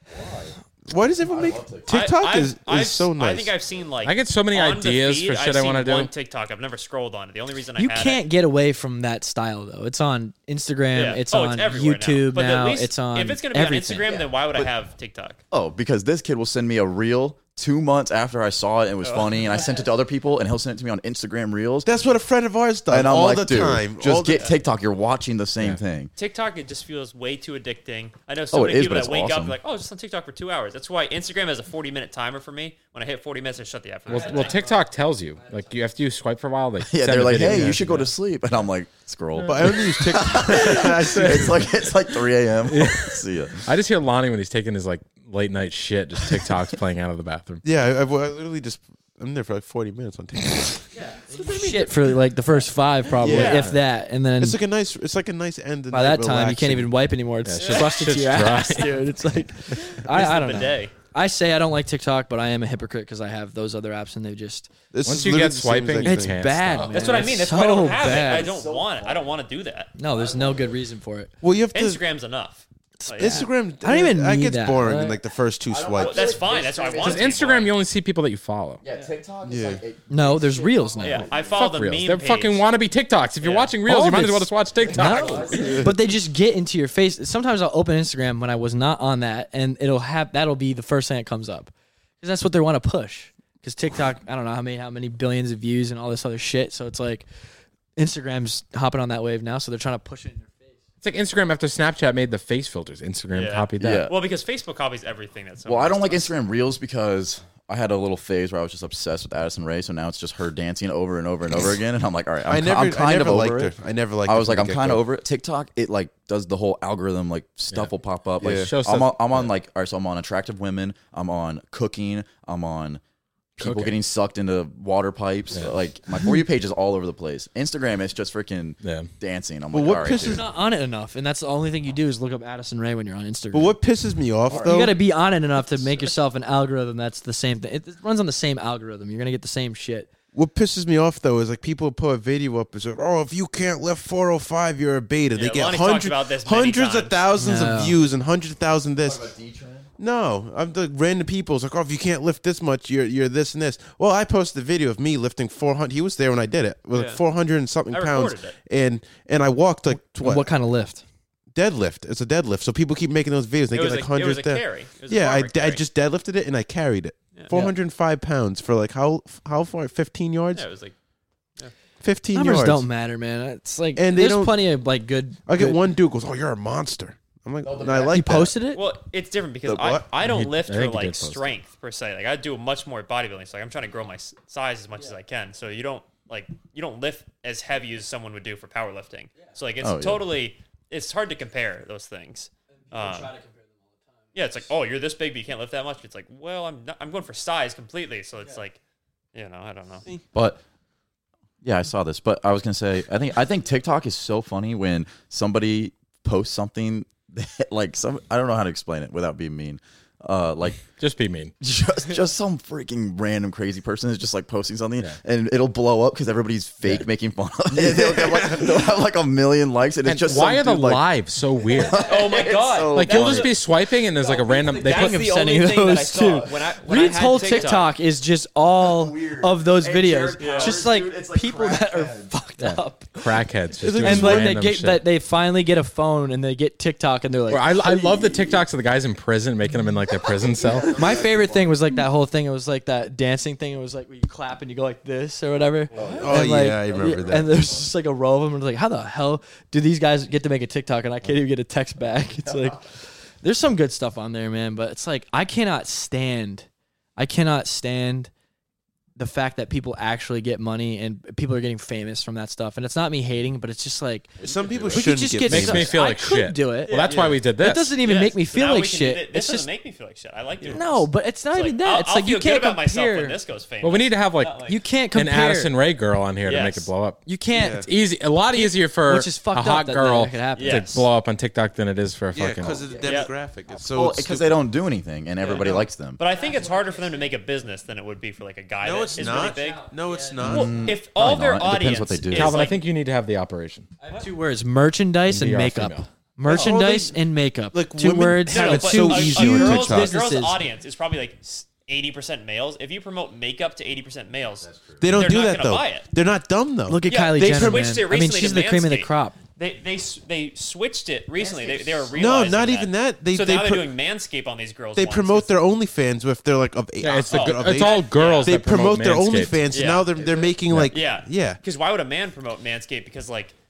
Why does everyone make TikTok I, I've- is is I've- so nice? I think I've seen like I get so many on the ideas feed, for shit I've I seen wanna do. One TikTok. I've never scrolled on it. The only reason I You had it- can't get away from that style though. It's on Instagram. Yeah. It's Oh, on everywhere YouTube But at now. least- it's on. If it's gonna be everything. on Instagram, then why would I have TikTok? oh, because this kid will send me a reel two months after I saw it and it was Oh. funny, and I sent it to other people, and he'll send it to me on Instagram Reels. that's what a friend of ours does and I'm all like, the dude, time. just all the- get TikTok. You're watching the same thing. TikTok it just feels way too addicting. I know so Oh, it many is, people but that it's wake up awesome. like, oh, just on TikTok for two hours. That's why Instagram has a forty minute timer for me. When I hit forty minutes, I shut the app. Well, well, TikTok tells you. Like, you after you swipe for a while, they Yeah, send they're a like, video hey, to you should go to sleep, and I'm like, scroll. but I only use TikTok. I said- it's like it's like 3 a.m. See ya. I just hear Lonnie when he's taking his like late night shit, just TikToks playing out of the bathroom. yeah, I, I, I literally just I'm there for like 40 minutes on TikTok. shit for like the first five probably, Yeah. if that, and then It's like a nice. It's like a nice end. by that time you can't even wipe anymore. It's shit's- thrust into shit's your dry. ass, dude. It's like I, I don't know. bidet. I say I don't like TikTok, but I am a hypocrite because I have those other apps and they're just Once you get swiping, it's Can't bad. stop. man. That's what I It's mean. That's so why I don't have bad. it. I don't want it. I don't want to do that. No, there's no good reason for it. Well, you have to. Instagram's enough. Like, Instagram. I don't even That need gets that, boring right? in like the first two well, swipes. that's fine. That's what I want. Because Instagram, you only see people that you follow. Yeah, TikTok. is Yeah. like a- No, there's reels now. Yeah, I follow Fuck the reels. meme They're page. fucking wannabe TikToks. If you're Yeah. watching reels, All you might of as well it's- just watch TikTok. No. but they just get into your face. Sometimes I'll open Instagram when I was not on that, and it'll have that'll be the first thing that comes up. because that's what they want to push. Because TikTok, I don't know how many how many billions of views and all this other shit. So it's like Instagram's hopping on that wave now, so they're trying to push it. In their face. It's like Instagram after Snapchat made the face filters. Instagram Yeah. copied Yeah. that. Well, because Facebook copies everything that's Well, I don't like Instagram Reels because I had a little phase where I was just obsessed with Addison Ray, so now it's just her dancing over and over and over again, and I'm like, all right, I'm, I ki- never, I'm kind I never of over liked it. her. I never liked. I her was from like, I'm the kind of get-go. over it. TikTok, it like does the whole algorithm like stuff will pop up. Like Yeah. Show I'm stuff- on, I'm on like, all right, so I'm on attractive women. I'm on cooking. I'm on people Cooking. getting sucked into water pipes. Like my for you page is all over the place. Instagram, it's just freaking Yeah. dancing. I'm But like, what all right, pisses- dude. You're not on it enough, and that's the only thing you do is look up Addison Ray when you're on Instagram. But what pisses me off though, you got to be on it enough to make yourself an algorithm that's the same thing. It, it runs on the same algorithm. You're gonna get the same shit. what pisses me off though, is like people put a video up and say, "Oh, if you can't lift 405, you're a beta." they Yeah, get Lonnie talked hundred, about this many hundreds times. of thousands No. of views and hundred thousand this. No, I'm the random people. It's like, oh, if you can't lift this much, you're you're this and this. Well, I posted a video of me lifting 400. He was there when I did it. It was like Yeah. 400 and something I pounds, recorded it. and and I walked like What, what, kind of lift? deadlift. It's a deadlift. So people keep making those videos. They It get was, like a, it was hundreds. a thou- carry. It was a yeah, I, farmer I carry. just deadlifted it and I carried it. 405 pounds for like how how far? 15 yards. Yeah, it was like 15 Numbers yards. don't matter, man. It's like And they there's don't- plenty of like good. I get good- one dude goes, "Oh, you're a monster." I'm like, and I like You that. posted it. Well, it's different because The I, what? I don't He- lift I for think he like did post it. strength per se. Like I do much more bodybuilding. So like I'm trying to grow my s- size as much as I can. So you don't like you don't lift as heavy as someone would do for powerlifting. So like it's Oh, yeah. totally it's hard to compare those things. Um, yeah, it's like oh you're this big but you can't lift that much. It's like well I'm not, I'm going for size completely. So it's like you know I don't know. But yeah, I saw this. But I was gonna say, I think I think TikTok is so funny when somebody posts something that like some I don't know how to explain it without being mean. Uh, like Just be mean. just just some freaking random crazy person is just like posting something and it'll blow up because everybody's fake making fun of it. They'll, get like, they'll have like a million likes and, And it's just why are some the dude, like, lives so weird? Oh my god! so like you'll just be swiping and there's like a random. They That's put the only sending thing that I those saw too. when I when I Reed's had whole TikTok. is just all of those And Jared videos, Powers, just like, dude, it's like people that are fucked up. crackheads. Just doing And like they random get shit. that they finally get a phone and they get TikTok and they're like, Or I, I love the TikToks of the guys in prison making them in like their prison cell. My favorite thing was like that whole thing. It was like that dancing thing. It was like where you clap and you go like this or whatever. Oh, And, yeah, like, I remember yeah, that. And there's just like a row of them. And it's like, how the hell do these guys get to make a TikTok and I can't even get a text back? It's like, there's some good stuff on there, man. But it's like I cannot stand, I cannot stand the fact that people actually get money and people are getting famous from that stuff. And it's not me hating, but it's just like Some people we could shouldn't just get, get. Makes some- me feel I like could shit. Do it. Well, that's why we did this. That doesn't even Yes, make me so feel now like we can- shit. This it's doesn't just make me feel like shit. I like doing no, this. but it's It's not even like, that. I'll- it's I'll like you feel good can't about myself compare. when this goes famous. Well, we need to have like Not like- you can't an compare. Addison Ray girl on here to make Yes. it blow up. You can't. Easy, a lot easier for Which is fucked a up hot that girl that could happen. to Yes. blow up on TikTok than it is for a yeah, fucking. because of the Yeah. demographic. It's so well because oh, they don't do anything and everybody no. likes them. But I think it's harder for them to make a business than it would be for like a guy. No, that it's is not. Really big. No, it's not. Well, if all Probably their not. It audience depends what they do. is Calvin, like, I think you need to have the operation. Two words: merchandise and VR makeup. female. Merchandise Well, they- and makeup. like, two women words. have no, no, it but so a, easy a on girl's, TikTok. The girl's Businesses. audience is probably like eighty percent males. If you promote makeup to eighty percent males, They don't they're do not that gonna though. Buy it. They're not dumb though. Look at Yeah, Kylie they Jenner. switched man. it I mean, recently she's to the cream of the Manscaped. crop. They they s- they switched it recently. They they were no, realizing not even that. They so they now pro- they're doing manscape on these girls. they ones. promote It's- their OnlyFans with they're like of eight. Yeah, it's, the, Oh. gir- of it's eight. all girls They that promote, promote their Manscaped. OnlyFans. Yeah. Now they're they're making like Yeah, yeah. Because why would a man promote manscape? Because like